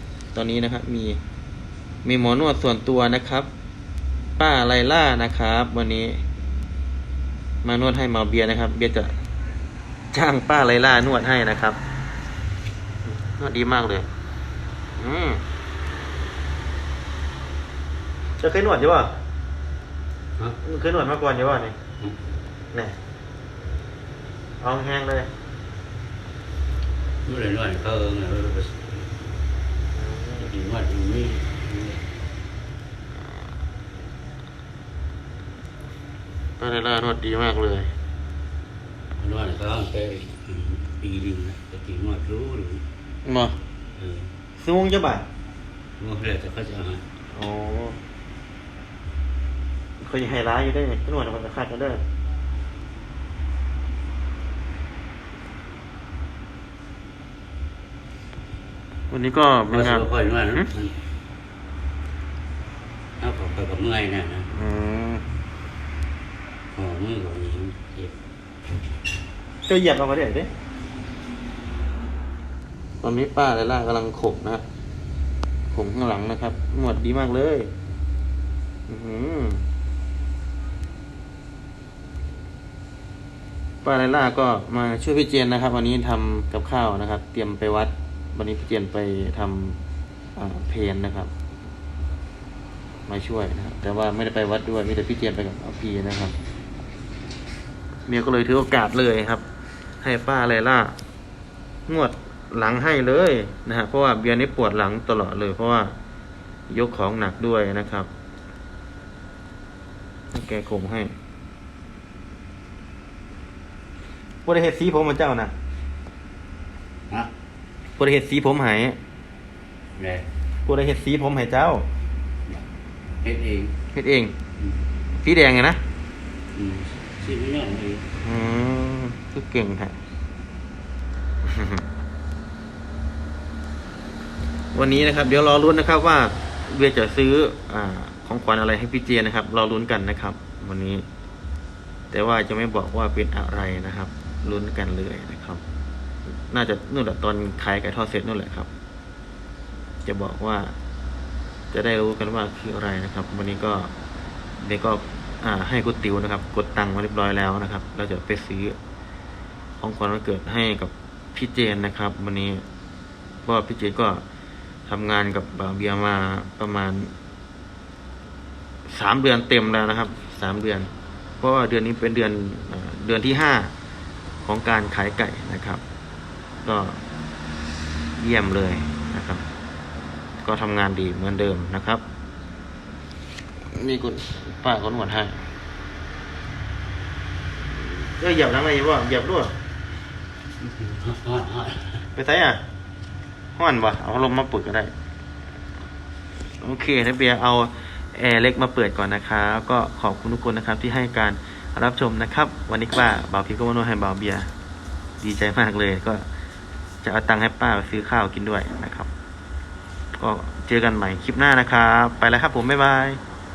ตอนนี้นะครับ มีมีหมอนวดส่วนตัวนะครับ ป้าไลล่านะครับ วันนี้ มานวดให้หมาเบียร์นะครับ เบียร์จะจ้างป้าไลล่านวดให้นะครับ นวดดีมากเลย อืมจะเคยนวดใช่ป่ะฮะเคยนวดมาก่อนใช่ป่ะนี่อืมนี่เอาแห้งเลย นู่นเลยนู่นเขาเออเนี่ยเราไปดีมากดีนี่ป้าไลล่านวดดีมากเลยนู่นเขาไปปีนึงนะต่กี่มากรู้หรือมาเออซื้อวงจะบ่ายเมื่อไรจะเขาจะหาอ๋อเคยไฮไลท์อยู่ได้ไงหน่วยมันจะคาดกันได้ วันนี้ก็เป็เรานงานค่อยนู่นนะเอาไปกับเมื่อยนะนะอืมห่อมือของนี้เจ็บจะเหยียบเรามาเดี๋ยวดิตอนนี้ป้าไลล่ากำลังขบนะฮะขบข้างหลังนะครับหนวดดีมากเลยอือหือป้าไลล่าก็มาช่วยพี่เจนนะครับ วันนี้ทำกับข้าวนะครับ เตรียมไปวัด วันนี้พี่เจนไปทำเพลนนะครับ มาช่วยนะครับ แต่ว่าไม่ได้ไปวัดด้วย มีแต่พี่เจนไปกับอาพีนะครับ เมียก็เลยถือโอกาสเลยครับ ให้ป้าไลล่านวดหลังให้เลยนะฮะเพราะว่าเบียร์นี่ปวดหลังตลอดเลย เพราะว่ายกของหนักด้วยนะครับให้แกคงให้บริเหตุสีผมมาเจ้านะฮะ บริเหตุสีผมหายเลยบริเหตุสีผมให้เจ้าเฮ็ดเองเฮ็ดเองสีแดงไงนะอืมสิไม่เนี่ยเองอืมคือเก่งแท้วันนี้นะครับ เดี๋ยวรอรุ้นนะครับว่าเวียจะซื้อ อ่า ของขวัญอะไรให้พี่เจนะครับรอรุ้นกันนะครับ วันนี้ แต่ว่าจะไม่บอกว่าเป็นอะไรนะครับรุ้นกันเลยนะครับ น่าจะนู่นแหละตอนขายไก่ทอดเสร็จนู่นแหละครับ จะบอกว่า จะได้รู้กันว่าคืออะไรนะครับ วันนี้ก็เดี๋ยวก็อ่าให้กุติวนะครับ กดตังค์มาเรียบร้อยแล้วนะครับ เราจะไปซื้อของขวัญวันเกิดให้กับพี่เจนนะครับ วันนี้เพราะพี่เจนก็ทำงานกับบ่าวเบียมาประมาณสามเดือนเต็มแล้วนะครับสามเดือน เพราะว่าเดือนนี้เป็นเดือนเดือนที่ห้าของการขายไก่นะครับ ก็เยี่ยมเลยนะครับ ก็ทำงานดีเหมือนเดิมนะครับ มีคุณป้าคนหนวดให้เอ้ยเหยียบน้ำอะไรวะเหยียบด้วยฮอดฮอดไปไสอะห้อนวะเอาลมมาเปิดก็ได้ โอเคนะเบียร์เอาแอร์เล็กมาเปิดก่อนนะครับ ก็ขอบคุณทุกคนนะครับที่ให้การรับชมนะครับ วันนี้ป้าบ่าวพีก็มานให้บ่าวเบียร์ดีใจมากเลยก็ จะเอาตังค์ให้ป้าไปซื้อข้าวกินด้วยนะครับ ก็เจอกันใหม่คลิปหน้านะครับ ไปแล้วครับผม บ๊ายบาย